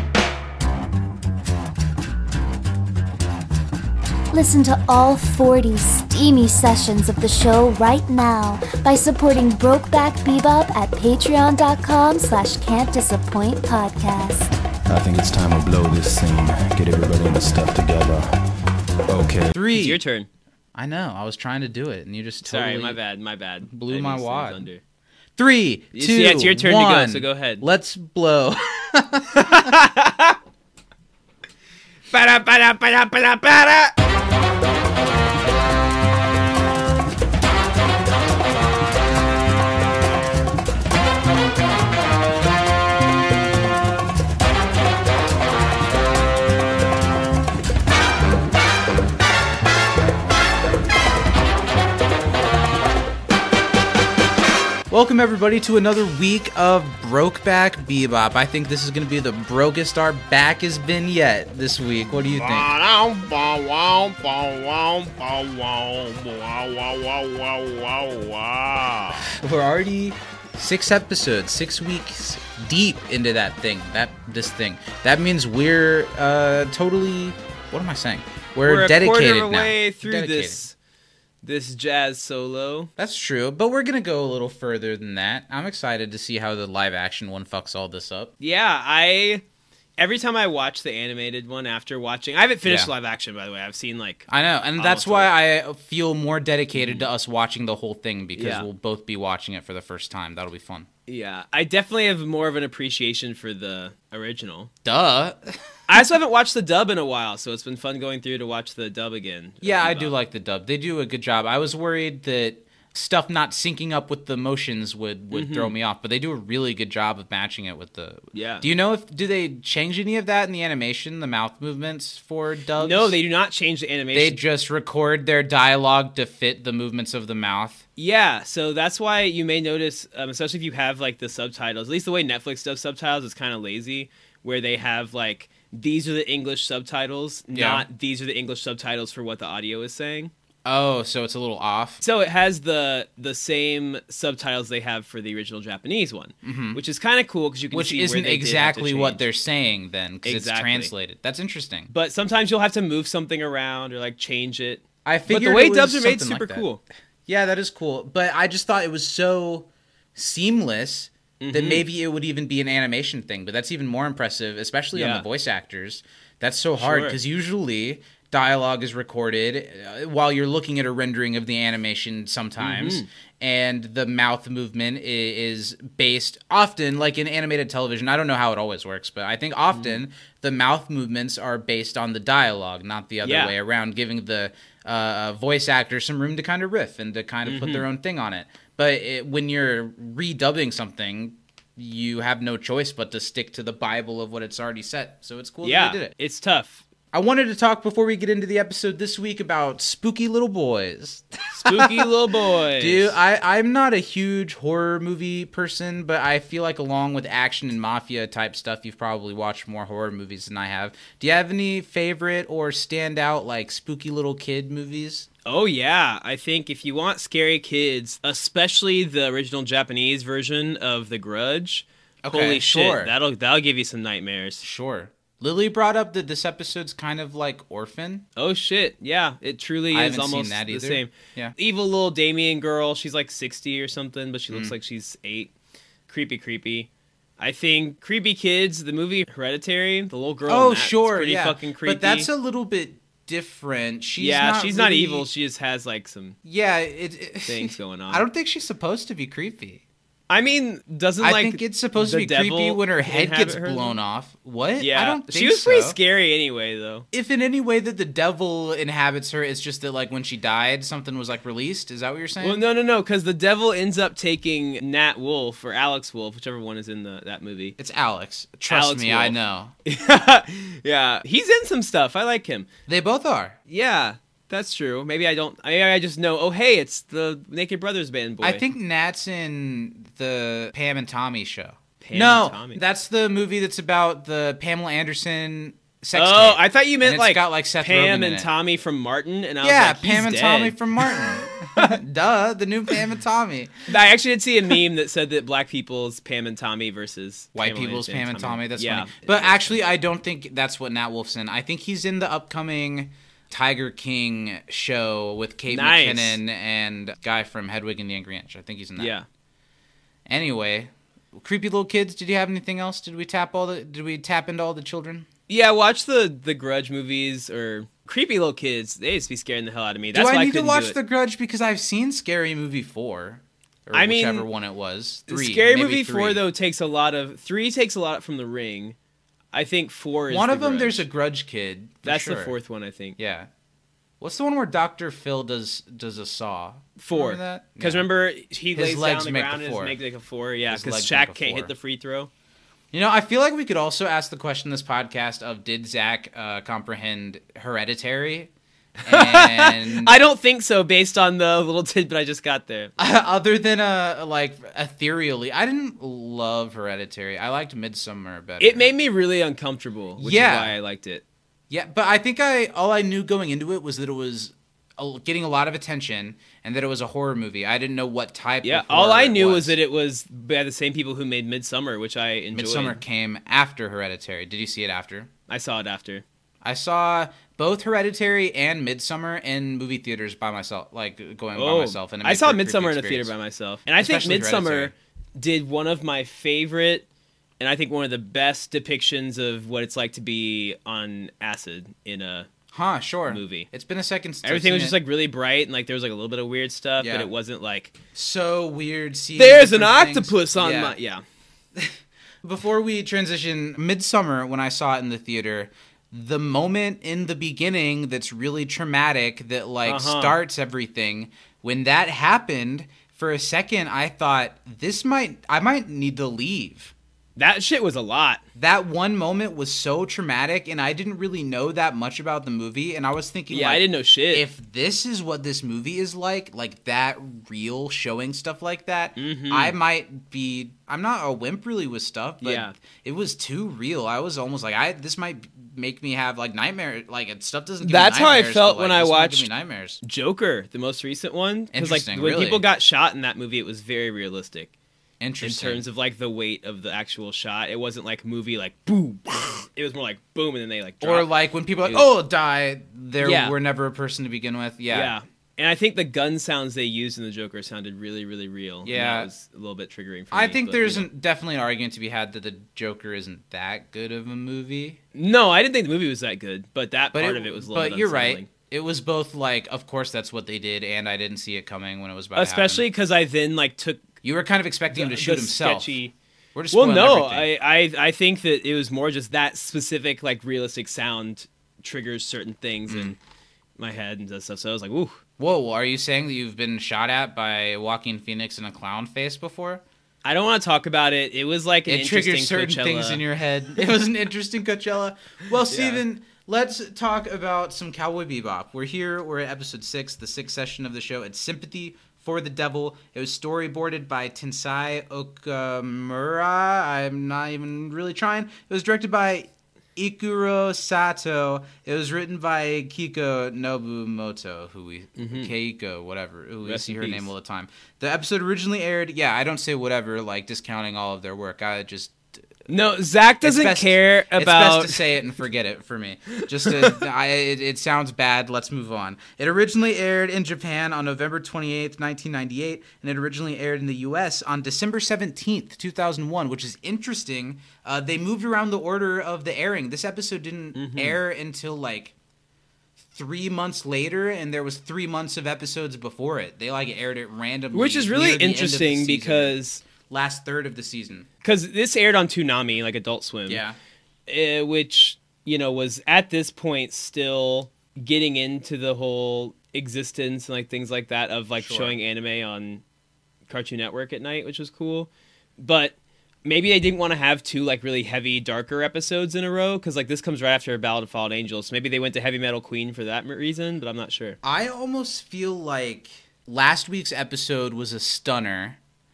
Listen to all 40 steamy sessions of the show right now by supporting Brokeback Bebop at patreon.com slash can't disappoint podcast. I think it's time to blow this scene. Get everybody in the stuff together. Okay. Three. It's your turn. I know. I was trying to do it, and you just totally Sorry, my bad, my bad. blew I my missed the wad. thunder. Three, It's- two, yeah, it's your turn to go, one. so go ahead. Let's blow. Ba-da, ba-da, ba-da, ba-da, ba-da. Welcome everybody to another week of Brokeback Bebop. I think this is going to be the brokest our back has been yet this week. What do you think? We're already six episodes, six weeks deep into that thing. That this thing. That means we're uh, totally. What am I saying? We're, We're a dedicated quarter now. of the way through Dedicated. this this jazz solo. That's true, but we're gonna go a little further than that. I'm excited to see how the live action one fucks all this up. Yeah, I every time I watch the animated one after watching, I haven't finished Yeah. live action by the way. I've seen like I know, and that's Almost why I feel more dedicated to us watching the whole thing because Yeah. we'll both be watching it for the first time. That'll be fun. yeah, I definitely have more of an appreciation for the original. Duh. I also haven't watched the dub in a while, so it's been fun going through to watch the dub again. Yeah, I Bebop. do like the dub. They do a good job. I was worried that stuff not syncing up with the motions would would throw me off, but they do a really good job of matching it with the. Yeah. Do you know if do they change any of that in the animation, the mouth movements for dubs? No, they do not change the They animation. just record their dialogue to fit the movements of the mouth. Yeah, so that's why you may notice, um, especially if you have like the subtitles. At least the way Netflix does subtitles is kind of lazy, where they have like these are the English subtitles, Yeah. not these are the English subtitles for what the audio is saying. Oh, so it's a little off. So it has the the same subtitles they have for the original Japanese one, which is kind of cool because you can Mm-hmm. Which see where isn't they did have to exactly what change. they're saying then, because it's Exactly. translated. That's interesting. But sometimes you'll have to move something around or like change it. I But figured the it way was dubs are made is something like super that. cool. Yeah, that is cool. But I just thought it was so seamless Mm-hmm. that maybe it would even be an animation thing. But that's even more impressive, especially on the Yeah. voice actors. That's so hard Sure. because usually dialogue is recorded uh, while you're looking at a rendering of the animation Mm-hmm. sometimes and the mouth movement i- is based often like in animated television i don't know how it always works but i think often Mm-hmm. the mouth movements are based on the dialogue not the other Yeah. way around, giving the uh, voice actor some room to kind of riff and to kind of put Mm-hmm. their own thing on it. But it, when you're redubbing something, you have no choice but to stick to the Bible of what it's already set. So it's cool yeah, that they did it. it's tough. I wanted to talk before we get into the episode this week about spooky little boys. Spooky little boys. Dude, I, I'm not a huge horror movie person, but I feel like along with action and mafia type stuff, you've probably watched more horror movies than I have. Do you have any favorite or standout like spooky little kid movies? Oh yeah, I think if you want scary kids, especially the original Japanese version of The Grudge, Okay, holy shit, sure. that'll that'll give you some nightmares. Sure. Lily brought up that this episode's kind of like Orphan. Oh shit, yeah, it truly I is haven't seen almost that the either. same. Yeah. evil little Damien girl, she's like sixty or something, but she looks Mm. like she's eight. Creepy, creepy. I think creepy kids. The movie Hereditary, the little girl. in Oh, that's sure, pretty yeah. fucking creepy. But that's a little bit different. She's yeah, not she's not really- evil. She just has like some. yeah, it, it- Things going on. I don't think she's supposed to be creepy. I mean, doesn't I like think it's supposed to the be creepy devil when her head inhabit gets her? blown off. What? Yeah, I don't think she was pretty so. scary anyway, though. If in any way that the devil inhabits her, it's just that like when she died, something was like released. Is that what you're saying? Well, no, no, no, because the devil ends up taking Nat Wolf or Alex Wolf, whichever one is in the that movie. It's Alex. Trust Alex me, I Wolf. know. yeah, he's in some stuff. I like him. They both are. Yeah, that's true. Maybe I don't. I, I just know. Oh, hey, it's the Naked Brothers band boy. I think Nat's in the Pam and Tommy show. Pam no, and Tommy. that's the movie that's about the Pamela Anderson sex oh, tape. I thought you meant it's like got, like, Seth Rogen Pam in and it. Tommy from Martin, and I yeah, was like, he's Pam and dead. Tommy from Martin. Duh, the new Pam and Tommy. I actually did see a meme that said that black people's Pam and Tommy versus White Pamela people's Anderson Pam and Tommy. That's yeah. funny. But actually, I don't think that's what Nat Wolf's in. I think he's in the upcoming Tiger King show with Kate Nice. McKinnon and guy from Hedwig and the Angry Inch. I think he's in that. yeah. Anyway, creepy little kids. Did you have anything else? Did we tap all the? Did we tap into all the children? Yeah, watch the the Grudge movies or creepy little kids. They used to be scaring the hell out of me. That's do why I I need to couldn't do watch it. The Grudge because I've seen Scary Movie four, or I mean, whichever one it was. Three, Scary maybe Movie three. Four though takes a lot of three takes a lot from The Ring. I think four is One The of them, there's a Grudge. Grudge kid. for that's the sure. fourth one I think Yeah. What's the one where Doctor Phil does does a saw? four Remember that? because Yeah. remember he His lays down legs on the make ground the and four. his legs make a four yeah His because legs make Shaq a can't four. hit the free throw. You know, I feel like we could also ask the question this podcast of did Zach uh, comprehend Hereditary? And I don't think so based on the little tidbit I just got there. other than uh like ethereally, I didn't love Hereditary. I liked Midsummer better. It made me really uncomfortable, which Yeah. is why I liked it. Yeah, but I think I all I knew going into it was that it was a- getting a lot of attention and that it was a horror movie. I didn't know what type. Yeah, of all horror I knew was. was. that it was by the same people who made Midsummer, which I enjoyed. Midsummer came after Hereditary. Did you see it after? I saw it after. I saw both Hereditary and Midsummer in movie theaters by myself, like going by myself. And it Oh, I made saw for a creepy Midsummer in a theater experience. by myself, and I Especially think Midsummer Hereditary. did one of my favorite, and I think one of the best depictions of what it's like to be on acid in a. Huh? Sure. movie. It's been a second. Since I've Everything was seen just it. like really bright, and like there was like a little bit of weird stuff, Yeah. but it wasn't like so weird. Seeing there's an different things. octopus on Yeah. my yeah. Before we transition, Midsummer, when I saw it in the theater, the moment in the beginning that's really traumatic that like Uh-huh. starts everything, when that happened, for a second I thought this might I might need to leave. That shit was a lot. That one moment was so traumatic and I didn't really know that much about the movie and I was thinking Yeah, like, I didn't know shit. if this is what this movie is like, like that real showing stuff like that, Mm-hmm. I might be. I'm not a wimp really with stuff, but Yeah. it was too real. I was almost like, I this might make me have like nightmares. Like it- stuff doesn't. Give That's me how I nightmares, but, felt like, when I this might give me watched- nightmares. Joker, the most recent one, because like Interesting, when really. people got shot in that movie, it was very realistic in Interesting. terms of like the weight of the actual shot. It wasn't like movie like boom. it was more like boom, and then they like drop. or like when people are like, It oh, die. There Yeah. were never a person to begin with. Yeah. yeah. And I think the gun sounds they used in the Joker sounded really, really real. and Yeah. that was a little bit triggering for me. I think but, there's you know. an, definitely an argument to be had that the Joker isn't that good of a movie. no. I didn't think the movie was that good, but that part of it was. A little but bit you're unsettling. right. It was both like, of course, that's what they did, and I didn't see it coming when it was about. to happen. especially because I then like took you were kind of expecting him to the shoot himself. sketchy. We're just Well, spoiling no, everything. I, I I think that it was more just that specific like realistic sound triggers certain Mm. things in my head and does stuff. So I was like, ooh, Whoa, are you saying that you've been shot at by Walking Phoenix in a clown face before? I don't want to talk about it. It was like an It triggers interesting certain things Coachella. in your head. It was an interesting Coachella. Well, Steven, let's talk about some Cowboy Bebop. We're here. We're at episode six, the sixth session of the show. It's Sympathy for the Devil. It was storyboarded by Tensai Okamura. I'm not even really trying. It was directed by Ikuro Sato. It was written by Kiko Nobumoto, who we Mm-hmm. Keiko, whatever. Who we Rest see in her name peace. all the time. The episode originally aired. Yeah, I don't say whatever, like discounting all of their work. I just No, Zach it's doesn't best- care It's about. best to say it and forget it for me. Just to, I, it, it sounds bad. Let's move on. It originally aired in Japan on November 28th, 1998, and it originally aired in the U.S. on December 17th, 2001, which is interesting. Uh, they moved around the order of the airing. This episode didn't Mm-hmm. air until like three months later and there was three months of episodes before it they like aired it randomly which is near really the end of the interesting season, because last third of the season because this aired on Toonami, like Adult Swim. yeah uh, which you know was at this point still getting into the whole existence and like things like that of like Sure. showing anime on Cartoon Network at night, which was cool. But maybe they didn't want to have two like really heavy, darker episodes in a row because like this comes right after Ballad of Fallen Angels. So maybe they went to Heavy Metal Queen for that m- reason, but I'm not sure. I almost feel like last week's episode was a stunner